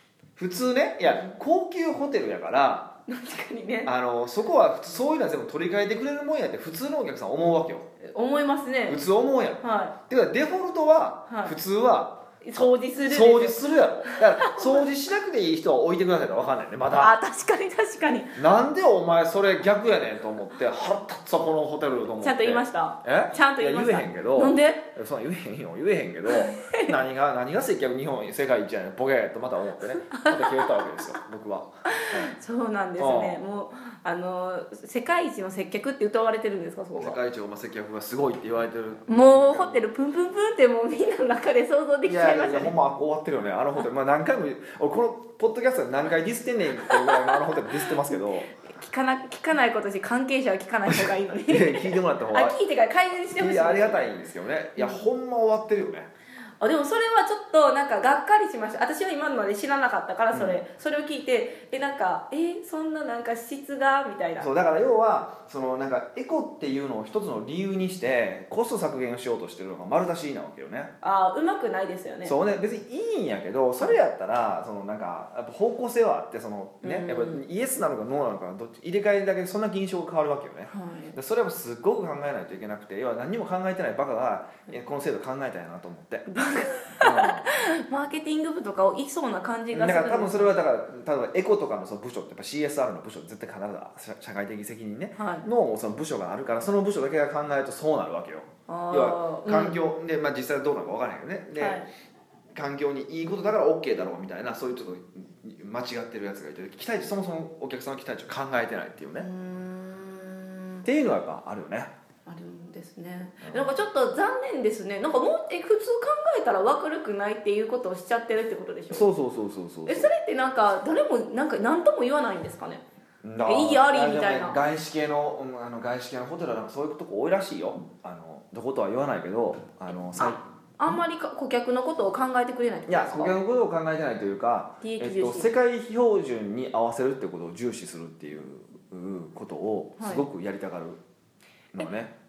普通ねいや高級ホテルやからえ確かにねあのそこは普通そういうのは全部取り替えてくれるもんやって普通のお客さん思うわけよ思いますね普通思うやんはてかデフォルトははい普通はい掃除する掃除するやろだから掃除しなくていい人は置いてくださいと分かんないねまだあ確かに確かになんでお前それ逆やねんと思って腹立つわこのホテルと思ってちゃんと言いましたえちゃんと言いましたや言えへんけどなんでえそんなん言えへんよ言えへ んけど何が何が接客日本世界一や ねんボケーとまた思ってねまた消えたわけですよ僕は、そうなんですねもうあの世界一の接客って歌われてるんですかそこ世が界一お前接客がすごいって言われてるもうホテルルプンプンプンってもうみんなの中で想像できいちゃやいいまやしいやほたねんま終わってるよねあのホテル、まあ、何回も俺このポッドキャストで何回ディスってんねんっていうぐらいのあのホテルディスってます けど聞かな聞かないことし関係者は聞かない方が いいのにいや聞いてもらった方あが聞いてから改善してほしいいやありがたいんですけどねいやほんま終わってるよねあでもそれはちょっとなんかがっかりしました私は今まで知らなかったからそれ、それを聞いてえなんかえそんななんか質がみたいなそうだから要はそのなんかエコっていうのを一つの理由にしてコスト削減をしようとしてるのが丸出しなわけよねあうまくないですよねそうね別にいいんやけどそれやったらそのなんかやっぱ方向性はあってそのねうんやっぱイエスなのかノーなのかどっち入れ替えるだけでそんな印象が変わるわけよねはい、でそれはすっごく考えないといけなくて要は何も考えてないバカがいやこの制度考えたいなと思ってうんマーケティング部とかをいそうな 感じがだすかるら多分それはだから例えばエコとかのその部署ってやっぱ CSR の部署絶対必ず社社会的責任ねはいのその部署があるからその部署だけが考えるとそうなるわけよ要あはー環境、で、まあ、実際どうなのか分からへんけどねうんで、はい環境にいいことだから OK だろうみたいなそういうちょっと間違ってるやつがいて期待値そもそもお客さんの期待値を考えてないっていうね、うーっんていうのはやっぱあるよねあるんですねうんなんかちょっと残念ですねなんかもうえ普通考えたら悪くないっていうことをしちゃってるってことでしょそうそうそうそうそうえそれってなんか誰もなんか何とも言わないんですかねなえいいよありみたいなでもね外資系のうんあの外資系のホテルはなんかそういうとこ多いらしいよあのどことは言わないけどあのさいあんまりか顧客のことを考えてくれないっていことやです顧か客のことを考えてないというか、利益えっ重と、視世界標準に合わせるってことを重視するっていうことをすごくやりたがるのね、